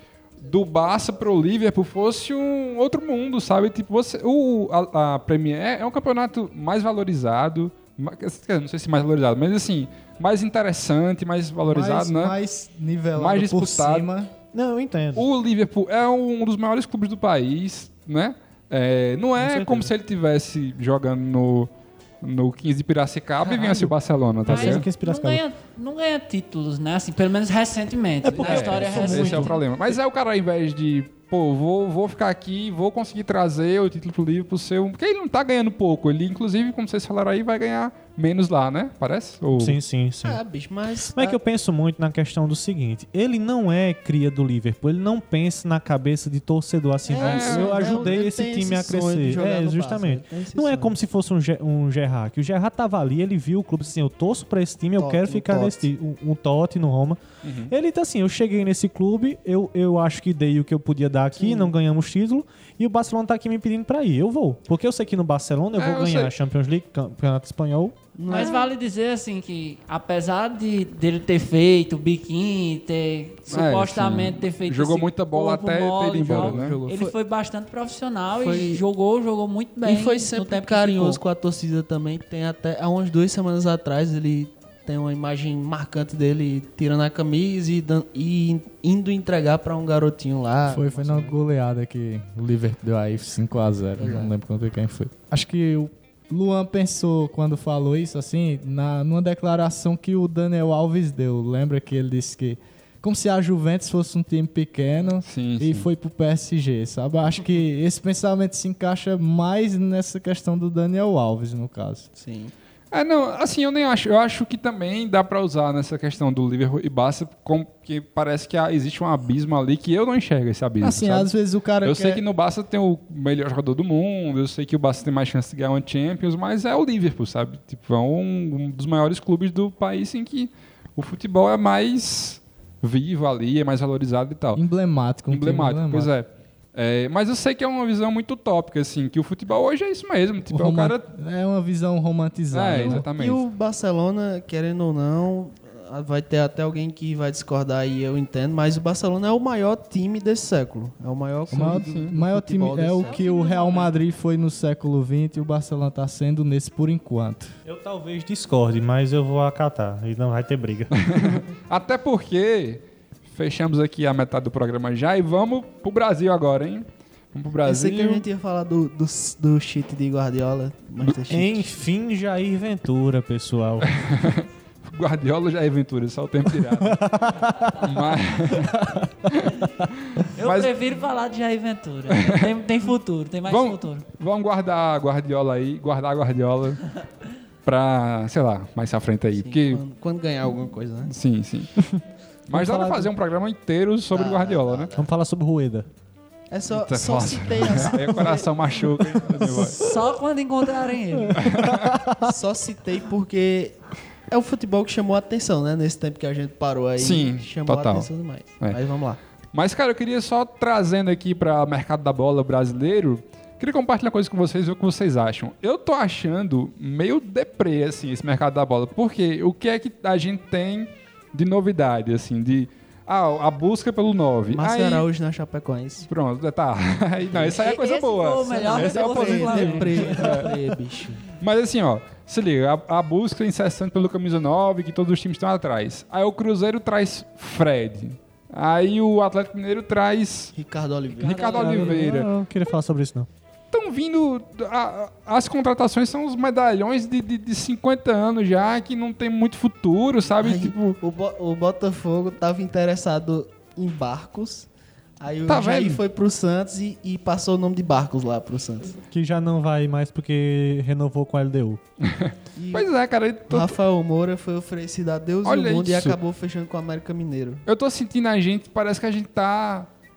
do Barça pro Liverpool fosse um outro mundo, sabe? Tipo, você, o, a, a Premier é um campeonato mais valorizado, ma- quer dizer, não sei se mais valorizado, mas assim, mais interessante, mais valorizado, Mais, né? mais nivelado Mais por disputado. cima. Não, eu entendo. O Liverpool é um dos maiores clubes do país, né? É, não é certeza. como se ele tivesse jogando no, no 15 de Piracicaba e viesse o Barcelona, tá Mas- certo? que inspira as não, ganha, não ganha títulos, né? Assim, pelo menos recentemente. porque na história são recente. É Esse é o problema. Mas é o cara, ao invés de, pô, vou, vou ficar aqui, vou conseguir trazer o título pro livro pro seu. Porque ele não tá ganhando pouco. Ele, inclusive, como vocês falaram aí, vai ganhar menos lá, né? Parece? Ou... Sim, sim, sim. Ah, bicho, mas. Mas é que eu penso muito na questão do seguinte: ele não é cria do Liverpool, ele não pensa na cabeça de torcedor assim, É, "Nossa, eu é, ajudei ele esse tem time esse a sonho de crescer. jogar É, no Barça, justamente. ele tem esse Não é sonho. como se fosse um, Ge- um Gerrard, que o Gerrard tava ali, ele viu o clube assim, eu torço pra esse time, eu Totti, quero um ficar Totti. nesse time, um, um Totti no Roma. Uhum. Ele tá assim, eu cheguei nesse clube, eu, eu acho que dei o que eu podia dar aqui, não ganhamos título, e o Barcelona tá aqui me pedindo pra ir, eu vou. Porque eu sei que no Barcelona eu É, vou eu ganhar sei. a Champions League, Campeonato Espanhol, Mas vale dizer assim que, apesar de dele ter feito o biquinho, ter supostamente É, sim. ter feito Jogou esse muita bola corpo até ter mole ido e embora, tal, né? Ele foi, bastante profissional Foi- e jogou, jogou muito bem. e foi no sempre tempo que carinhoso ficou. com a torcida também. Tem até há umas duas semanas atrás ele tem uma imagem marcante dele tirando a camisa e, dan- e indo entregar pra um garotinho lá. Foi, foi na goleada que o Liverpool deu aí 5x0. Não lembro contra quem foi. é. Acho que o Luan pensou quando falou isso, assim, na, numa declaração que o Daniel Alves deu. Lembra que ele disse que. Como se a Juventus fosse um time pequeno Sim, e sim. foi pro PSG, sabe? Acho que esse pensamento se encaixa mais nessa questão do Daniel Alves, no caso. Sim. É, não, assim, eu nem acho. Eu acho que também dá pra usar nessa questão do Liverpool e Barça, como que parece que há- existe um abismo ali que eu não enxergo esse abismo. Assim, sabe? às vezes o cara Eu quer... sei que no Barça tem o melhor jogador do mundo, eu sei que o Barça tem mais chance de ganhar uma Champions, mas é o Liverpool, sabe? Tipo, é um, um dos maiores clubes do país em que o futebol é mais vivo ali, é mais valorizado e tal. Emblemático. um time Emblemático, pois é. É, Mas eu sei que é uma visão muito utópica, assim, que o futebol hoje é isso mesmo. O Tipo, é o roman- cara. um É uma visão romantizada. É, né? exatamente. E o Barcelona, querendo ou não, ah, vai ter até alguém que vai discordar e eu entendo, mas o Barcelona é o maior time desse século. É o maior O maior, clube de maior time futebol é desse o século. que o Real Madrid foi no século XX e o Barcelona tá sendo nesse por enquanto. Eu talvez discorde, mas eu vou acatar e não vai ter briga. Até porque fechamos aqui a metade do programa já e vamos pro Brasil agora, hein? Vamos pro Brasil. Pensei que a gente ia falar do, do, do cheat de Guardiola, Master Cheat. Enfim, Jair Ventura, pessoal. Guardiola já é Ventura, só o tempo tirado. Mas Eu Mas- prefiro falar de Jair Ventura. Tem, tem futuro, tem mais Vamos- futuro. vamos guardar a Guardiola aí, guardar a Guardiola pra, sei lá, mais à frente aí. porque, Quando, quando ganhar alguma coisa, né? sim, sim. Mas dá pra fazer um programa inteiro sobre Dá, Guardiola, né? Vamos falar sobre Rueda. É só, Tá só fácil. citei as, Aí o coração machuca. hein? Só quando encontrarem ele. Só citei porque é o futebol que chamou a atenção, né? Nesse tempo que a gente parou aí. Sim, chamou total. a atenção demais. É. Mas vamos lá. Mas, cara, eu queria só trazendo aqui pra mercado da bola brasileiro. Queria compartilhar uma coisa com vocês, ver o que vocês acham. Eu tô achando meio deprê, assim, esse mercado da bola. Porque o que é que a gente tem de novidade, assim, de... Ah, a busca pelo 9. Márcio aí, Araújo na Chapecoense. Pronto, tá. Aí, não, isso aí é coisa Esse boa. foi o melhor Esse é o que eu positivo. falei. Deprê, deprê, bicho. Mas assim, ó, se liga, a, a busca incessante pelo camisa 9, que todos os times estão atrás. Aí o Cruzeiro traz Fred. Aí o Atlético Mineiro traz Ricardo Oliveira. Ricardo Oliveira. Não, não queria falar sobre isso, não. Estão vindo. a- a- as contratações são os medalhões de, de, de 50 anos já, que não tem muito futuro, sabe? Aí, Tipo, o, Bo- o Botafogo tava interessado em barcos. Aí o Tá Jair vendo? foi pro Santos e, e passou o nome de barcos lá pro Santos. Que já não vai mais porque renovou com a LDU. E pois é, cara. eu o tô- Rafael Moura foi oferecido a Deus e Olha o mundo e isso. acabou fechando com o América Mineiro. Eu tô sentindo a gente, parece que a gente tá